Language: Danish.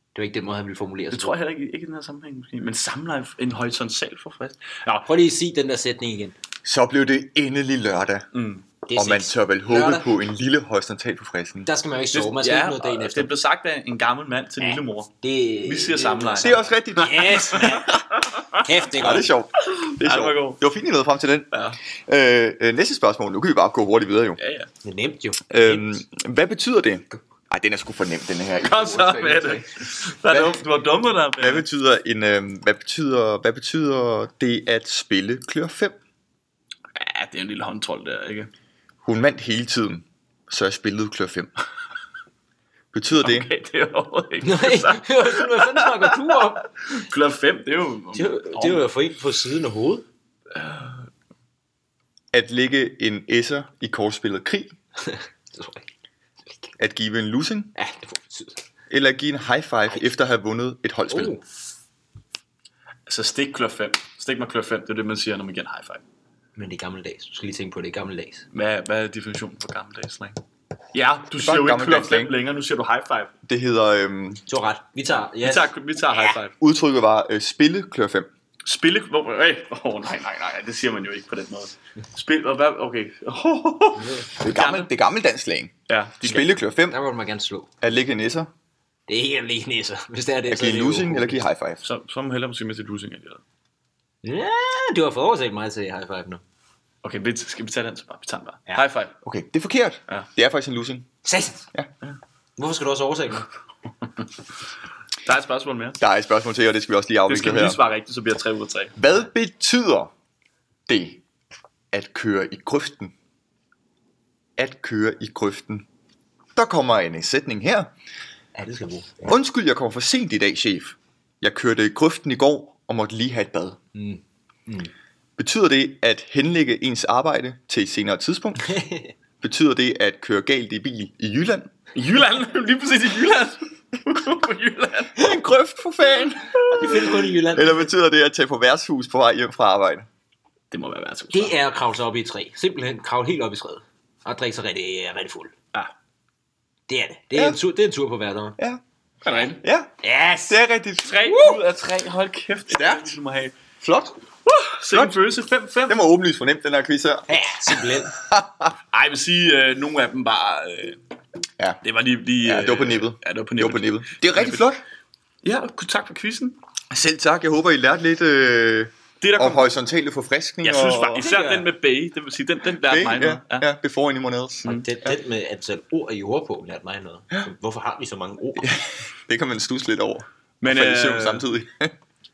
var ikke den måde, han ville formulere Det sig tror jeg på. heller ikke, ikke i den her sammenhæng måske. Men samler en horisontal forfriskning. Ja, Prøv lige at sige den der sætning igen. Så blev det endelig lørdag, mm. Det er og man sex. tør vel håbe Lørdag. på en lille horisontal forfriskning. Der skal man jo ikke sove, man skal ja, ikke noget dagen og efter. Det blev sagt af en gammel mand til ja. lillemor. Det, Vi siger samleje. Det er også rigtigt. Yes, man. Kæft, det er Ja, det godt. er sjovt. Det er Ej, sjovt. hvor god. Det var fint, I nåede frem til den. Ja. Øh, øh, næste spørgsmål. Nu kan vi bare gå hurtigt videre jo. Ja, ja. Det er nemt jo. Øhm, hvad betyder det? Ej, den er sgu for nem, den her. Kom så med det. Hvad er dum- Du var dumme der. Hvad betyder, en, øh, hvad, betyder, hvad betyder det at spille klør 5? Ja, det er en lille håndtrold der, ikke? Hun vandt hele tiden, så jeg spillede klør 5. Betyder det? Okay, det er overhovedet ikke. Nej, hvad fanden snakker du om? Klub 5, det er jo... Det er jo- det er jo at få en på siden af hovedet. At ligge en esser i kortspillet krig? Det tror jeg ikke. At give en losing? Ja, det får betydning. Eller at give en high five efter at have vundet et holdspil? Uh, Altså stik klub 5. Stik mig klub 5, det er det, man siger, når man giver en high five. men det er gammeldags. Du skal lige tænke på, at det er gammeldags. Hvad, hvad er definitionen på gammeldags slang? Ja, du siger jo ikke klub gammeldags 5 slang. længere, nu siger du high five. Det hedder... Øh, Du har ret. Vi tager, Vi yes. tager, vi tager high five. udtrykket var øh, spille klør 5. Spille... Hvor, øh, oh, nej, nej, nej, det siger man jo ikke på den måde. Spil... og Hvad, okay. Det er gammel, det er gammeldansk slang. ja, de Spille klør 5, Der må man gerne slå. at ligge nisser, Det er ikke at ligge næser. Hvis det er det, at give det jo- losing eller give high five. Så, så må hellere måske med til losing end de andre. Ja, du har fået overtalt mig til high five nu. Okay, vent, skal vi tage den så bare? Vi tager den bare. Ja. High five. Okay, det er forkert. Ja. Det er faktisk en losing. Sæt! Ja. Hvorfor skal du også overtale mig? Der er et spørgsmål mere. Der er et spørgsmål til, og det skal vi også lige Det afvikle skal vi her. lige svare rigtigt, så bliver det 3 ud af 3. Hvad betyder det at køre i grøften? At køre i grøften. Der kommer en sætning her. Ja, det skal vi. Undskyld, jeg kommer for sent i dag, chef. Jeg kørte i grøften i går og måtte lige have et bad. Mm. Betyder det at henlægge ens arbejde til et senere tidspunkt? Betyder det at køre galt i bil i Jylland? I Jylland? lige præcis i Jylland. på Jylland. En grøft for fanden! Det findes kun i Jylland. Eller betyder det at tage på værtshus på vej hjem fra arbejde? Det må være værd til. Det er at kravle sig op i et træ. Simpelthen kravle helt op i træet. Og drikke sig rigtig, øh, rigtig fuld. Ja. Det er det. Det er, Ja. en, tur, det er en tur på hverdagen. Ja, Er det rigtigt? ja, Yes! det er rigtigt. 3 ud af 3. Hold kæft. Stærkt. Det er, du må have. Flot. Sikke en følelse. 5-5. Den var åbenlyst fornemt, den her quiz her. Ja, simpelthen. Mm. Ej, jeg vil sige, øh, nogle af dem bare... Øh, Ja. det var lige... lige Ja, det var på øh, nippet. Ja, det var på Det nippet. var på nippet. Det er rigtig flot. Ja, og tak for quizzen. Selv tak. Jeg håber, I lærte lidt øh, Det, der om kom, horisontale forfriskninger. jeg synes og- faktisk, især Det er- den med Bay, det vil sige, den, den lærte Okay, mig ja, noget. Ja. Mm. ja, before anyone else. Og den, den med antal ord i ordbogen lærte mig noget. Hvorfor har vi så mange ord? Det kan man stusse lidt over. Men Men, og falde i søvn øh, samtidig.